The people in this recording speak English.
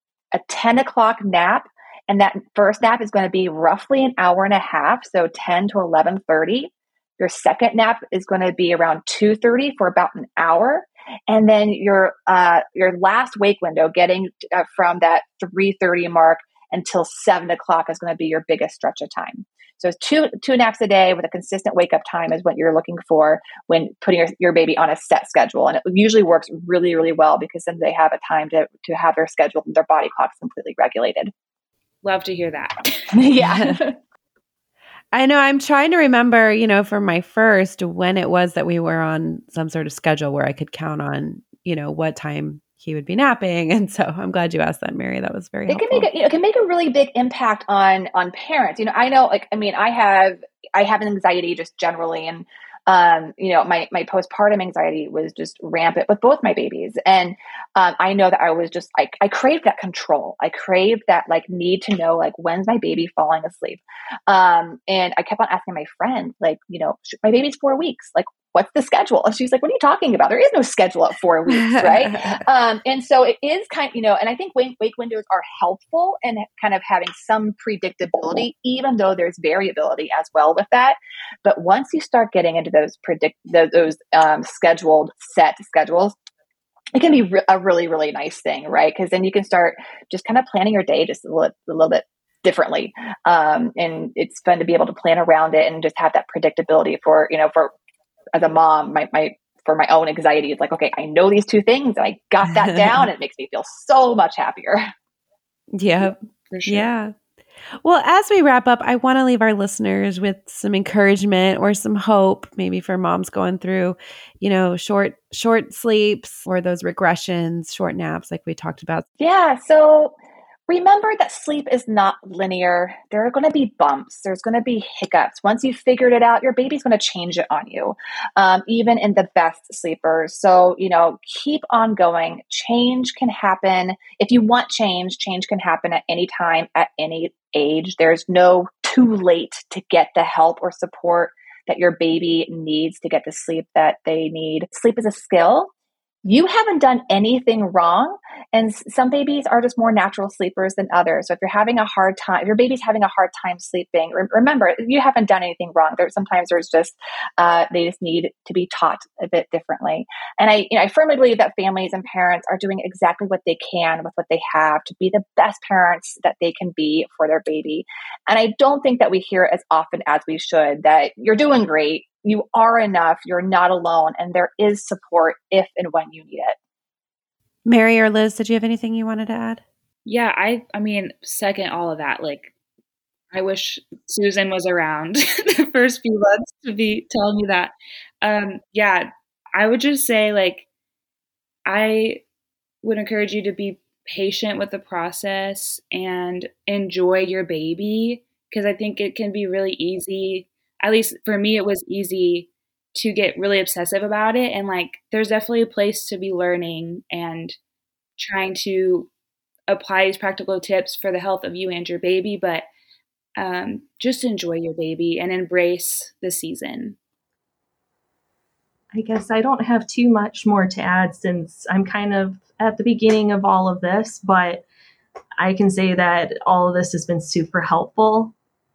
a 10 o'clock nap, and that first nap is going to be roughly an hour and a half, so 10 to 11:30. Your second nap is going to be around 2:30 for about an hour, and then your uh, your last wake window, getting uh, from that 3:30 mark until seven o'clock, is going to be your biggest stretch of time. So two two naps a day with a consistent wake up time is what you're looking for when putting your, your baby on a set schedule, and it usually works really really well because then they have a time to to have their schedule their body clocks completely regulated. Love to hear that. yeah. I know I'm trying to remember, you know, for my first when it was that we were on some sort of schedule where I could count on, you know, what time he would be napping. And so I'm glad you asked that, Mary. That was very it helpful. can make a, you know, it can make a really big impact on on parents. You know, I know like I mean, I have I have an anxiety just generally and um, you know, my my postpartum anxiety was just rampant with both my babies, and um, I know that I was just I, I craved that control. I craved that like need to know like when's my baby falling asleep, um, and I kept on asking my friend like you know my baby's four weeks? Like what's the schedule? And she's like, what are you talking about? There is no schedule at four weeks, right? um, and so it is kind of, you know, and I think wake, wake windows are helpful in kind of having some predictability, even though there's variability as well with that. But once you start getting into those predict those um, scheduled set schedules, it can be re- a really really nice thing, right? Because then you can start just kind of planning your day just a little, a little bit differently um, and it's fun to be able to plan around it and just have that predictability for you know for as a mom, my, my for my own anxiety, it's like, okay, I know these two things and I got that down. It makes me feel so much happier. Yeah. Sure. Yeah. Well, as we wrap up, I want to leave our listeners with some encouragement or some hope, maybe for moms going through, you know, short short sleeps or those regressions, short naps like we talked about. Yeah, so remember that sleep is not linear. There are going to be bumps. There's going to be hiccups. Once you've figured it out, your baby's going to change it on you, um, even in the best sleepers. So, you know, keep on going. Change can happen. If you want change, change can happen at any time, at any age. There's no too late to get the help or support that your baby needs to get the sleep that they need. Sleep is a skill you haven't done anything wrong. And some babies are just more natural sleepers than others. So if you're having a hard time, if your baby's having a hard time sleeping, re- remember you haven't done anything wrong. There sometimes there's just uh, they just need to be taught a bit differently. And I, you know, I firmly believe that families and parents are doing exactly what they can with what they have to be the best parents that they can be for their baby. And I don't think that we hear as often as we should. That you're doing great you are enough, you're not alone, and there is support if and when you need it. Mary or Liz, did you have anything you wanted to add? Yeah, I I mean, second all of that. Like I wish Susan was around the first few months to be telling me that. Um, yeah, I would just say like I would encourage you to be patient with the process and enjoy your baby because I think it can be really easy at least for me, it was easy to get really obsessive about it. And like, there's definitely a place to be learning and trying to apply these practical tips for the health of you and your baby. But um, just enjoy your baby and embrace the season. I guess I don't have too much more to add since I'm kind of at the beginning of all of this, but I can say that all of this has been super helpful